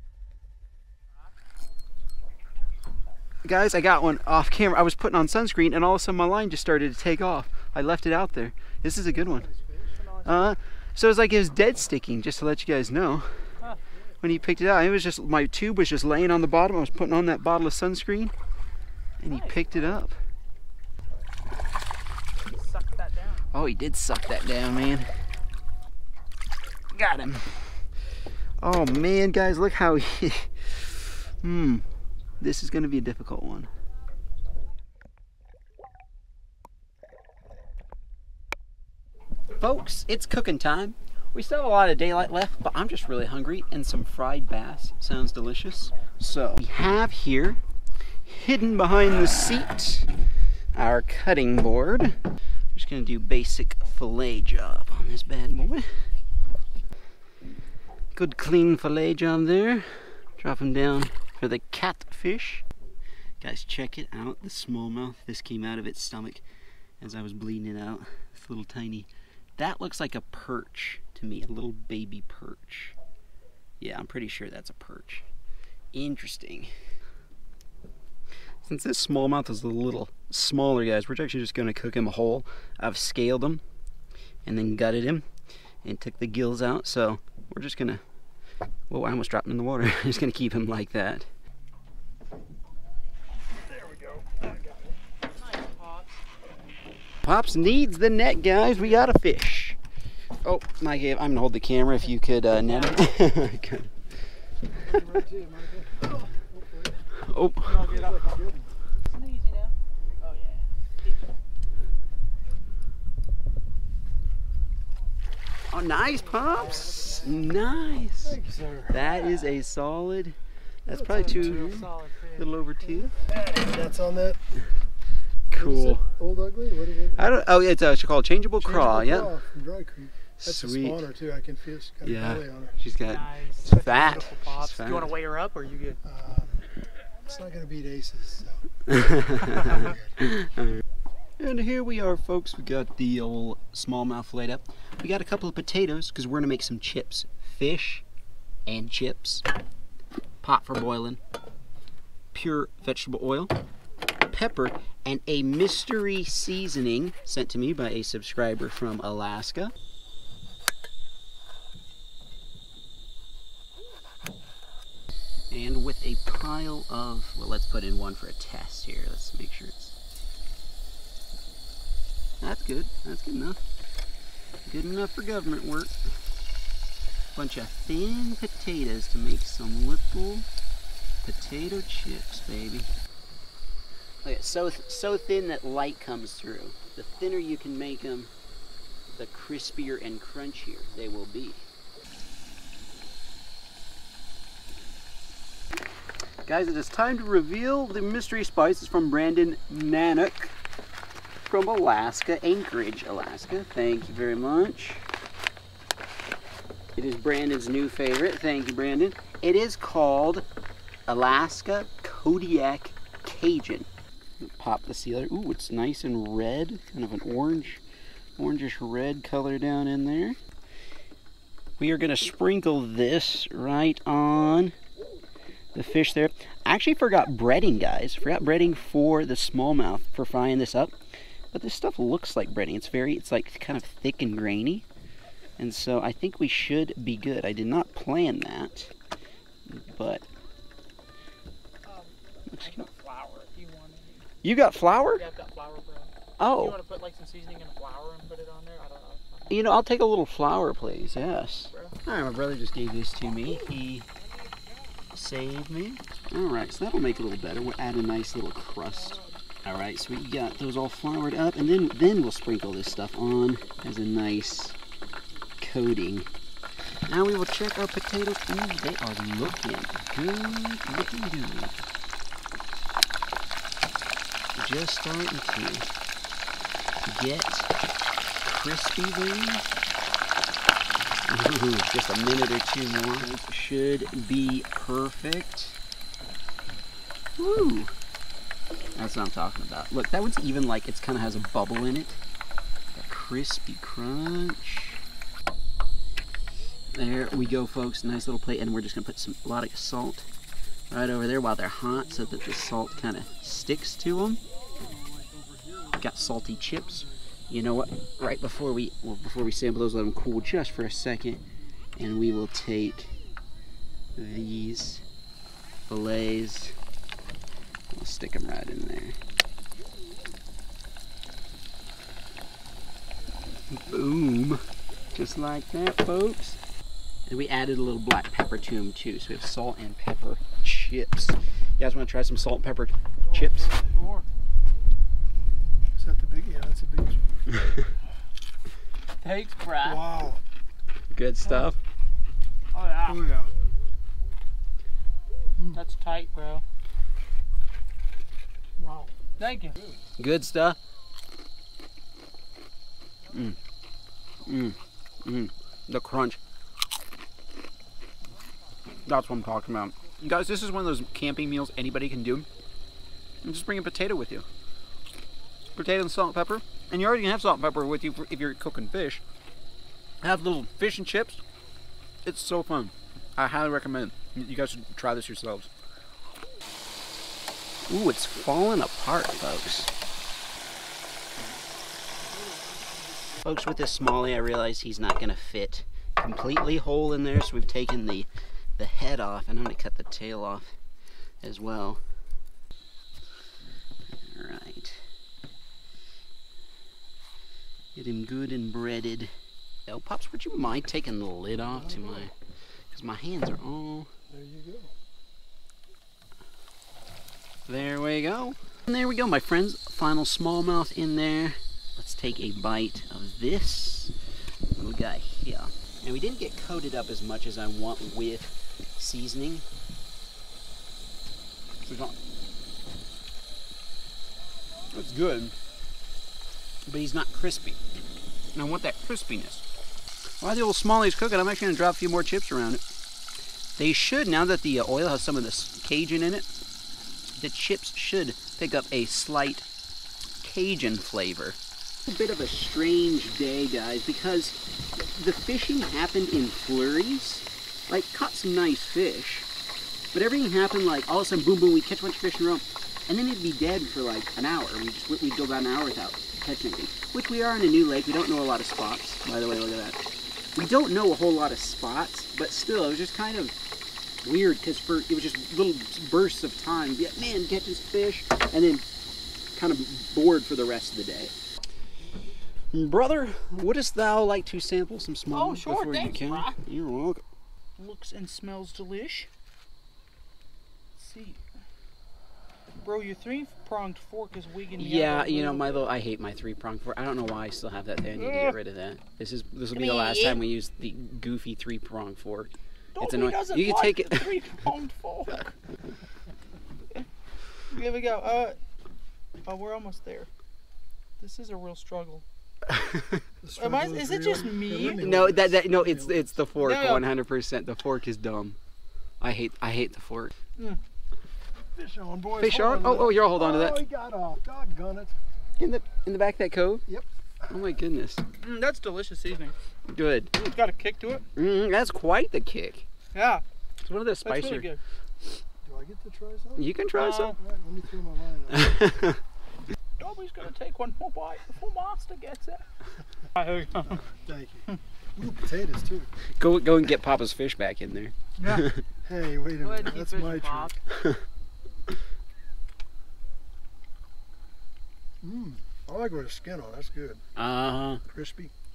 Guys, I got one off camera. I was putting on sunscreen and all of a sudden my line just started to take off. I left it out there. This is a good one. Uh, so it's like it was dead sticking, just to let you guys know. When he picked it out, it was just, my tube was just laying on the bottom. I was putting on that bottle of sunscreen and he picked it up. Suck that down. Oh, he did suck that down, man. Got him. Oh man, guys, look how he. hmm. This is going to be a difficult one. Folks, it's cooking time. We still have a lot of daylight left, but I'm just really hungry, and some fried bass sounds delicious. So, we have here, hidden behind the seat, our cutting board. I'm Just gonna do basic fillet job on this bad boy. Good clean fillet job there. Drop him down for the catfish. Guys, check it out. The smallmouth. This came out of its stomach as I was bleeding it out. This little tiny. That looks like a perch to me. A little baby perch. Yeah, I'm pretty sure that's a perch. Interesting. Since this smallmouth is a little smaller, guys, we're actually just going to cook him whole. I've scaled him and then gutted him and took the gills out. So we're just going to, whoa, I almost dropped him in the water. just going to keep him like that. There we go. Nice pops. Pops needs the net, guys. We got a fish. Oh, Mike, I'm to hold the camera if you could uh, net him. Oh oh, nice, Pops. Nice. Thank you, sir. That is a solid, that's probably two, a little over two. That's on that. Cool. Old Ugly? What is it? I don't. Oh, it's uh, it's called changeable, craw. Changeable Yeah. Craw From Dry Creek. That's Sweet. a spawner too. I can fish. Got Yeah. a belly on her. She's got. Nice. It's fat. Beautiful pops. She's Do you want to weigh her up or you good? Um, it's not going to beat Aces. So. And here we are, folks. We got the old smallmouth laid up. We got a couple of potatoes because we're gonna make some chips, fish, and chips. Pot for boiling. Pure vegetable oil, pepper, and a mystery seasoning sent to me by a subscriber from Alaska. And with a pile of, well, let's put in one for a test here. Let's make sure it's that's good. That's good enough. Good enough for government work. Bunch of thin potatoes to make some little potato chips, baby. Look, it's so so thin that light comes through. The thinner you can make them, the crispier and crunchier they will be. Guys, it is time to reveal the mystery spices from Brandon Nanook from Alaska, Anchorage, Alaska. Thank you very much. It is Brandon's new favorite. Thank you, Brandon. It is called Alaska Kodiak Cajun. Pop the sealer. Ooh, it's nice and red, kind of an orange, orangish red color down in there. We are going to sprinkle this right on the fish there. I actually forgot breading, guys. Forgot breading for the smallmouth for frying this up. But this stuff looks like breading. It's very, it's like kind of thick and grainy. And so I think we should be good. I did not plan that, but. Um, I've got flour if you want. You got flour? Yeah, I've got flour, bro. Oh. You Oh, want to put like some seasoning in the flour and put it on there? I don't know. you know, I'll take a little flour, please. Yes. All right, my brother just gave this to me. He saved me. All right, so that'll make it a little better. We'll add a nice little crust. All right, so we got those all floured up, and then then we'll sprinkle this stuff on as a nice coating. Now we will check our potatoes. Ooh, they are looking good, looking good. Just starting to get crispy there. Just a minute or two more. Should be perfect. Woo! That's what I'm talking about. Look, that one's even like it's kind of has a bubble in it. A crispy crunch. There we go, folks. Nice little plate, and we're just gonna put some a lot of salt right over there while they're hot, so that the salt kind of sticks to them. Got salty chips. You know what? Right before we well, before we sample those, let them cool just for a second, and we will take these fillets. We'll stick them right in there. Boom. Just like that, folks. And we added a little black pepper to them too. So we have salt and pepper chips. You guys want to try some salt and pepper chips? Sure. Is that the big? Yeah, that's a big. Thanks, Brad. Wow. Good stuff. Oh yeah, Oh yeah. that's tight, bro. Thank you. Good stuff. Mmm. Mmm. Mmm. The crunch. That's what I'm talking about. Guys, this is one of those camping meals anybody can do. And just bring a potato with you. Potato and salt and pepper. And you already have salt and pepper with you if you're cooking fish. Have little fish and chips. It's so fun. I highly recommend. You guys should try this yourselves. Ooh, it's falling apart, folks. Folks, with this smallie, I realize he's not going to fit completely whole in there, so we've taken the, the head off, and I'm going to cut the tail off as well. Alright. Get him good and breaded. Oh, Pops, would you mind taking the lid off to my... Because my hands are all... There you go. There we go. And there we go, my friends. Final smallmouth in there. Let's take a bite of this little guy here. And we didn't get coated up as much as I want with seasoning. So it's good, but he's not crispy. And I want that crispiness. While the old smallie's cooking, I'm actually to drop a few more chips around it. They should, now that the uh, oil has some of this Cajun in it, the chips should pick up a slight Cajun flavor. A bit of a strange day, guys, because the fishing happened in flurries. Like, caught some nice fish, but everything happened like all of a sudden, boom, boom, we catch a bunch of fish in a row, and then it'd be dead for like an hour. We just we'd go about an hour without catching anything. Which we are in a new lake. We don't know a lot of spots. By the way, look at that. We don't know a whole lot of spots, but still, it was just kind of weird because for it was just little bursts of time. Like, man, catch some fish, and then kind of bored for the rest of the day. Brother, wouldst thou like to sample some small Oh, sure, thanks, you can? Brock. You're welcome. Looks and smells delish. Let's see. Bro, your three pronged fork is wigging Yeah, you know, my little I hate my three prong fork. I don't know why I still have that thing. I need to get rid of that. This is this will be the last time we use the goofy three prong fork. Dobby annoying. doesn't You can like take it- three pronged fork. Here we go. Uh, oh, we're almost there. This is a real struggle. Am I- is it just me? No, that that no, it's it's the fork. No, no. One hundred percent. The fork is dumb. I hate I hate the fork. Fish on, boys. Fish Hold on? to Oh, oh, you're all holding on to that. Oh, he got off. Doggone it. In the in the back of that cove. Yep. Oh my goodness. Mm, that's delicious seasoning. Good. It's got a kick to it. Mm, that's quite the kick. Yeah, It's one of the that's really spicier. good. Do I get to try some? You can try Uh, some. All right, let me throw my line out. Dobby's gonna take one more bite before Master gets it. Alright, here we go. Thank you. Ooh, potatoes too. go go and get Papa's fish back in there. Yeah. Hey, wait a Go minute. That's my Pop. trick. Mmm. I like with a skin on. That's good. Uh huh. Crispy.